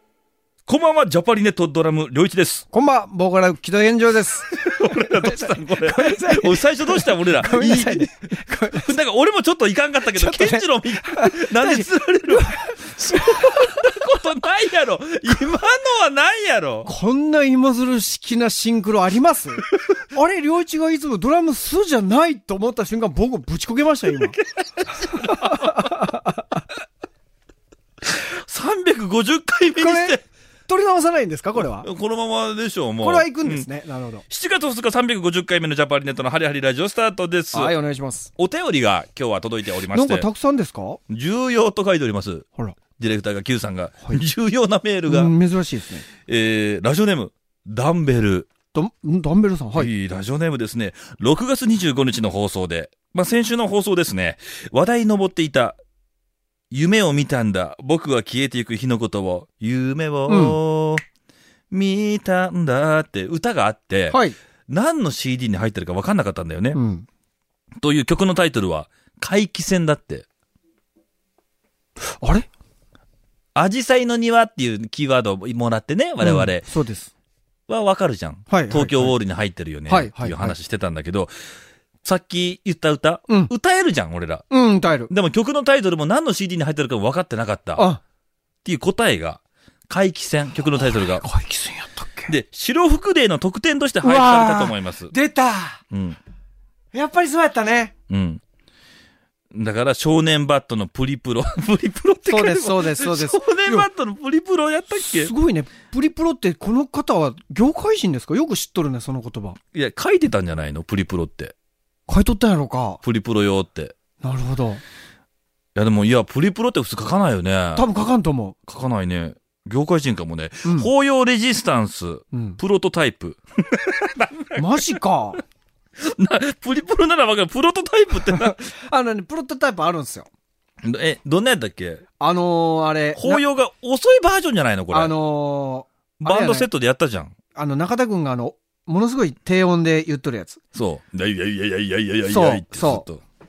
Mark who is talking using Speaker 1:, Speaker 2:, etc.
Speaker 1: こんばんは、ジャパリネットドラム、りょういちです。
Speaker 2: こんばんは、ボーカル、木戸炎上 です。
Speaker 1: 俺らどうしたんこれ
Speaker 2: めんなさい。
Speaker 1: おい最初どうしたん俺ら。
Speaker 2: ごめんなさいね。
Speaker 1: いいなんか俺もちょっといかんかったけど、
Speaker 2: ちょっと
Speaker 1: ケ
Speaker 2: ね
Speaker 1: ンジロウもい なんで釣られるそんなことないやろ。今のはないやろ。
Speaker 2: こんな芋づる式なシンクロあります あれ、両一がいつもドラム数じゃないと思った瞬間、僕ぶちこけましたよ、 今。
Speaker 1: 350回目に
Speaker 2: こ
Speaker 1: し
Speaker 2: れ
Speaker 1: て。、
Speaker 2: 取り直さないんですかこれは。
Speaker 1: このままでしょう、もう。
Speaker 2: これは行くんです
Speaker 1: ね。
Speaker 2: ね。なるほど。
Speaker 1: 7月2日350回目のジャパリネットのハリハリラジオスタートです。
Speaker 2: はい、お願いします。
Speaker 1: お便りが今日は届いておりま
Speaker 2: な
Speaker 1: し
Speaker 2: んか
Speaker 1: て
Speaker 2: た、くさんですかほ
Speaker 1: 重要と書いております。
Speaker 2: ら。
Speaker 1: ディレクターが Q さんが、
Speaker 2: はい
Speaker 1: 重要なメールが、
Speaker 2: うん珍しいですね。
Speaker 1: えー、ラジオネーム、ダンベル。
Speaker 2: どんダンベルさん、
Speaker 1: は
Speaker 2: はい。
Speaker 1: い、ラジオネームですね。6月25日の放送で、まあ、先週の放送ですね。話題に上っていた、夢を見たんだ。僕は消えていく日のことを、夢を、見たんだって歌があって、
Speaker 2: はい。
Speaker 1: 何の CD に入ってるか分かんなかったんだよね。
Speaker 2: うん。
Speaker 1: という曲のタイトルは、怪奇戦だって。
Speaker 2: あれ
Speaker 1: アジサイの庭っていうキーワードをもらってね、我々。
Speaker 2: うんそうです。
Speaker 1: はわかるじゃん。
Speaker 2: はいはい
Speaker 1: 東京ウォールに入ってるよね。
Speaker 2: はいはい
Speaker 1: いう話してたんだけど、さっき言った歌、
Speaker 2: うん
Speaker 1: 歌えるじゃん、俺ら。
Speaker 2: うん、歌える。
Speaker 1: でも曲のタイトルも何の CD に入ってるかも分かってなかった。っ
Speaker 2: あ、
Speaker 1: ていう答えが、怪奇戦、曲のタイトルが。
Speaker 2: 怪奇戦やったっけ
Speaker 1: で、白福デーの特典として配布されたと思います。
Speaker 2: 出た
Speaker 1: うん。
Speaker 2: やっぱりそうやったね。
Speaker 1: うん。だから、少年バットのプリプロ。 プリプロって書いてある
Speaker 2: そうですそうですそう
Speaker 1: 少
Speaker 2: です
Speaker 1: 年バットのプリプロやったっけ
Speaker 2: すごいね。プリプロってこの方は業界人ですかよく知っとるね、その言葉。
Speaker 1: いや、書いてたんじゃないのプリプロって。
Speaker 2: 買い取ったんやろか。
Speaker 1: プリプロ用って。
Speaker 2: なるほど。
Speaker 1: いや、でも、いや、プリプロって普通書かないよね。
Speaker 2: 多分書かんと思
Speaker 1: 書かないね。業界人かもね。
Speaker 2: う。うん。
Speaker 1: 法要レジスタンス、
Speaker 2: うん、
Speaker 1: プロトタイプ。
Speaker 2: マジか。
Speaker 1: な、プリプロならわかる。プロトタイプってな。
Speaker 2: あのね、プロトタイプあるんですよ。
Speaker 1: え、どんなやったっけ
Speaker 2: あのー、あれ。
Speaker 1: 法要が遅いバージョンじゃないのこれ。
Speaker 2: なあの
Speaker 1: バンドセットでやったじゃん。
Speaker 2: ー、あの、中田くんがあの、ものすごい低音で言っとるやつ。
Speaker 1: そう。いやいやいやいやいやいやいやい
Speaker 2: そう
Speaker 1: やいってずっと。